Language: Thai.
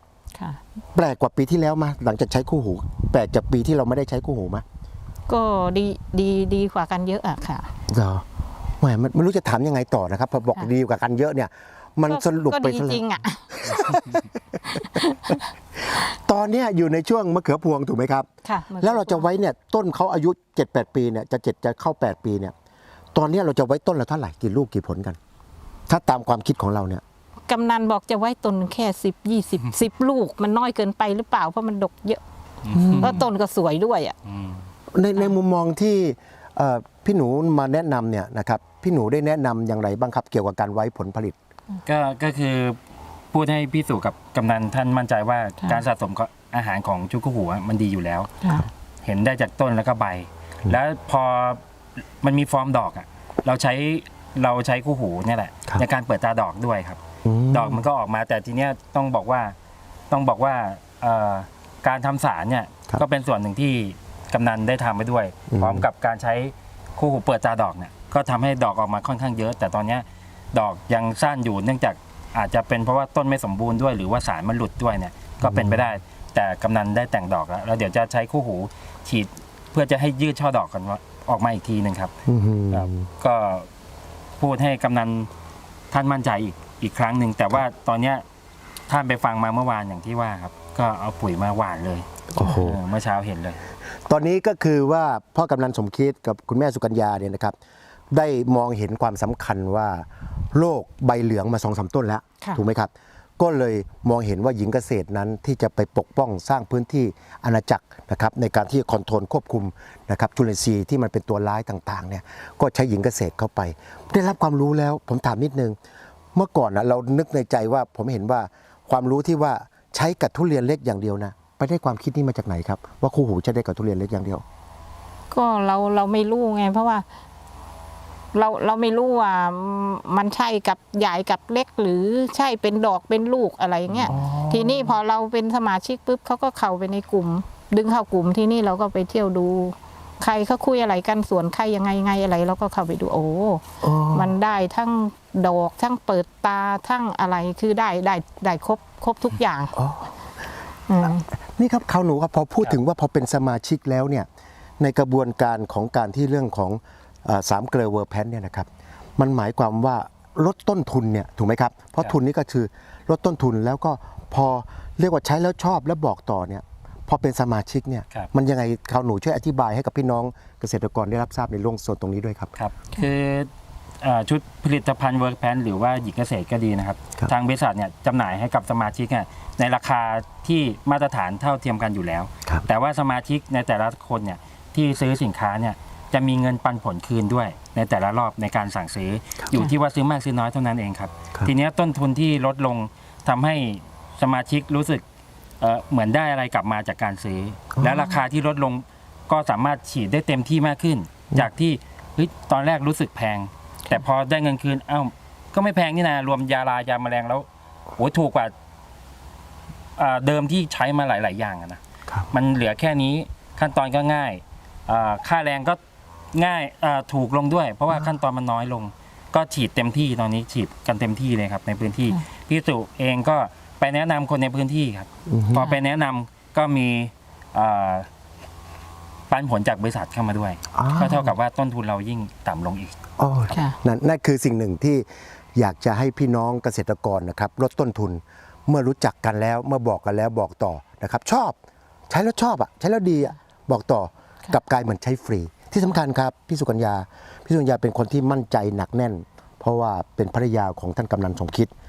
ค่ะ แปลกกว่าปีที่แล้วมาหลังจากใช้คู่หู แปลกจากปีที่เราไม่ได้ใช้คู่หูมาก็ดีดีดีกว่ากันเยอะอะค่ะ เหรอแหมมันไม่รู้จะถามยังไงต่อนะครับพอบอกค่ะ ดีกว่ากันเยอะเนี่ย มันก็สรุปก็ไปดีซะจแล้ริวงอะ ตอนเนี้ยอยู่ในช่วงมะเขือพวงถูกไหมครับ ค่ะแล้วเราจะไว้เนี่ยต้นเขาอายุ 7-8 ปีเนี่ยจะเจ็ดจะเข้า 8 ปีเนี่ยตอนเนี้ยเราจะไว้ต้นละเท่าไหร่กี่ลูกกี่ผลกัน ถ้าตามความคิดของเราเนี่ย กำนันบอกจะไว้ต้นแค่สิบยี่สิบสิบลูก มันน้อยเกินไปหรือเปล่าเพราะมันดกเยอะแล้วต้นก็สวยด้วยอะอืมในในมุมมองที่เอ่อพี่หนูมาแนะนำเนี่ยนะครับพี่หนูได้แนะนำอย่างไรบ้างครับ เกี่ยวกับการไว้ผลผลิต ก็ก็คือ พูดให้พี่สุกับกำนันท่านมั่นใจว่าการสะสมอาหารของชุกุหัวมันดีอยู่แล้ว ค่ะ เห็นได้จากต้นแล้วก็ใบ แล้วพอมันมีฟอร์มดอกอะ เราใช้เราใช้คู่หูเนี่ยแหละ ครับ ในการเปิดตาดอกด้วยครับ ม ดอกมันก็ออกมาแต่ทีเนี้ยต้องบอกว่าต้องบอกว่าเอ่อการทำสารเนี่ยครับก็เป็นส่วนหนึ่งที่กำนันได้ทำไปด้วย อืม พร้อมกับการใช้คู่หูเปิดตาดอกเนี่ยก็ทำให้ดอกออกมาค่อนข้างเยอะ แต่ตอนเนี้ยดอกยังสั้นอยู่เนื่องจาก อาจจะเป็นเพราะว่าต้นไม่สมบูรณ์ด้วย หรือว่าสารมันหลุดด้วยเนี่ยก็เป็นไปได้ แต่กำนันได้แต่งดอกแล้วแล้วเดี๋ยวจะใช้คู่หูฉีดเพื่อจะให้ยืดช่อดอกกันว่าออกมาอีกทีหนึ่งครับอื้อหือ ครับ ก็พูดให้กำนันท่านมั่นใจอีกอีกครั้งหนึ่งแต่ว่าตอนเนี้ยท่านไปฟังมาเมื่อวานอย่างที่ว่าครับ ก็เอาปุ๋ยมาหว่านเลยโอ้โหเออเมื่อเช้าเห็นเลย ตอนนี้ก็คือว่าพ่อกำนันสมคิดกับคุณแม่สุกัญญาเนี่ยนะครับ ได้มองเห็นความสำคัญว่า โรคใบเหลืองมาสองสามต้นแล้วค่ะถูกไหมครับ ก็เลยมองเห็นว่าหญิงเกษตรนั้นที่จะไปปกป้องสร้างพื้นที่อาณาจักรนะครับในการที่จะคอนโทรลควบคุมนะครับจุลินทรีย์ที่มันเป็นตัวร้ายต่างๆเนี่ยก็ใช้หญิงเกษตรเข้าไป ได้รับความรู้แล้วผมถามนิดนึง เมื่อก่อนนะเรานึกในใจว่าผมเห็นว่าความรู้ที่ว่าใช้กับทุเรียนเล็กอย่างเดียวนะไปได้ความคิดนี้มาจากไหนครับว่าคู่หูใช้ได้กับทุเรียนเล็กอย่างเดียว ก็เราเราไม่รู้ไงเพราะว่า เราเราไม่รู้ว่ามันใช่กับใหญ่กับเล็ก หรือใช่เป็นดอกเป็นลูกอะไรเงี้ยอ๋อทีนี้พอเราเป็นสมาชิกปุ๊บเขาก็เข้าไปในกลุ่ม ดึงเข้ากลุ่มที่นี่เราก็ไปเที่ยวดู ใครเขาคุยอะไรกันสวนใครยังไงไงอะไรเราก็เข้าไปดูโอ้อ๋อมันได้ทั้งดอกทั้งเปิดตาทั้งอะไรคือได้ได้ได้ครบครบทุกอย่างอ๋ออืมนี่ครับเขาหนูครับพอพูดถึงว่าพอเป็นสมาชิกแล้วเนี่ยในกระบวนการของการที่เรื่องของเอ่อ สามเกลอเวอร์แพนเนี่ยนะครับมันหมายความว่าลดต้นทุนเนี่ยถูกไหมครับเพราะครับทุนนี่ก็คือลดต้นทุนแล้วก็พอเรียกว่าใช้แล้วชอบแล้วบอกต่อเนี่ยพอเป็นสมาชิกเนี่ยครับมันยังไงเขาหนูช่วยอธิบายให้กับพี่น้องเกษตรกรได้รับทราบในเรื่องส่วนตรงนี้ด้วยครับครับคือเอ่อชุดผลิตภัณฑ์เวิร์กแพนหรือว่าหญิงเกษตรก็ดีนะครับครับทางบริษัทเนี่ยจำหน่ายให้กับสมาชิกเนี่ยในราคาที่มาตรฐานเท่าเทียมกันอยู่แล้วครับแต่ว่าสมาชิกในแต่ละคนเนี่ยที่ซื้อสินค้าเนี่ย จะมีเงินปันผลคืนด้วย ในแต่ละรอบในการสั่งซื้อ อยู่ที่ว่าซื้อมากซื้อน้อยเท่านั้นเองครับ ครับ ทีเนี้ยต้นทุนที่ลดลงทำให้สมาชิกรู้สึกเอ่อเหมือนได้อะไรกลับมาจากการซื้ออและราคาที่ลดลงก็สามารถฉีดได้เต็มที่มากขึ้น จากที่เฮ้ยตอนแรกรู้สึกแพง แต่พอได้เงินคืนเอ้าก็ไม่แพงนี่นะรวมยาลายาแมลงแล้วโอ้ยถูกกว่าอ่าเดิมที่ใช้มาหลาย ๆ อย่างอะนะ ครับ มันเหลือแค่นี้ขั้นตอนก็ง่ายอ่าค่าแรงก็ ง่ายอ่าถูกลงด้วย เพราะว่าขั้นตอนมันน้อยลง ก็ฉีดเต็มที่ตอนนี้ฉีดกันเต็มที่เลยครับ ในพื้นที่ค่ะพี่สุเองก็ไปแนะนำคนในพื้นที่ครับอือฮึพอไปแนะนำก็มีอ่าปันผลจากบริษัทเข้ามาด้วยอ๋อก็เท่ากับว่าต้นทุนเรายิ่งต่ำลงอีก อ๋อค่ะ นั่นนั่นคือสิ่งหนึ่งที่อยากจะให้พี่น้องเกษตรกรนะครับลดต้นทุนเมื่อรู้จักกันแล้วเมื่อบอกกันแล้วบอกต่อนะครับ ชอบ ใช้แล้วชอบอะใช้แล้วดีอะบอกต่อค่ะ กลับกลายเหมือนใช้ฟรี ที่สำคัญครับพี่สุกัญญาพี่สุกัญญาเป็นคนที่มั่นใจหนักแน่น เพราะว่าเป็นภรรยาของท่านกำนันสมคิด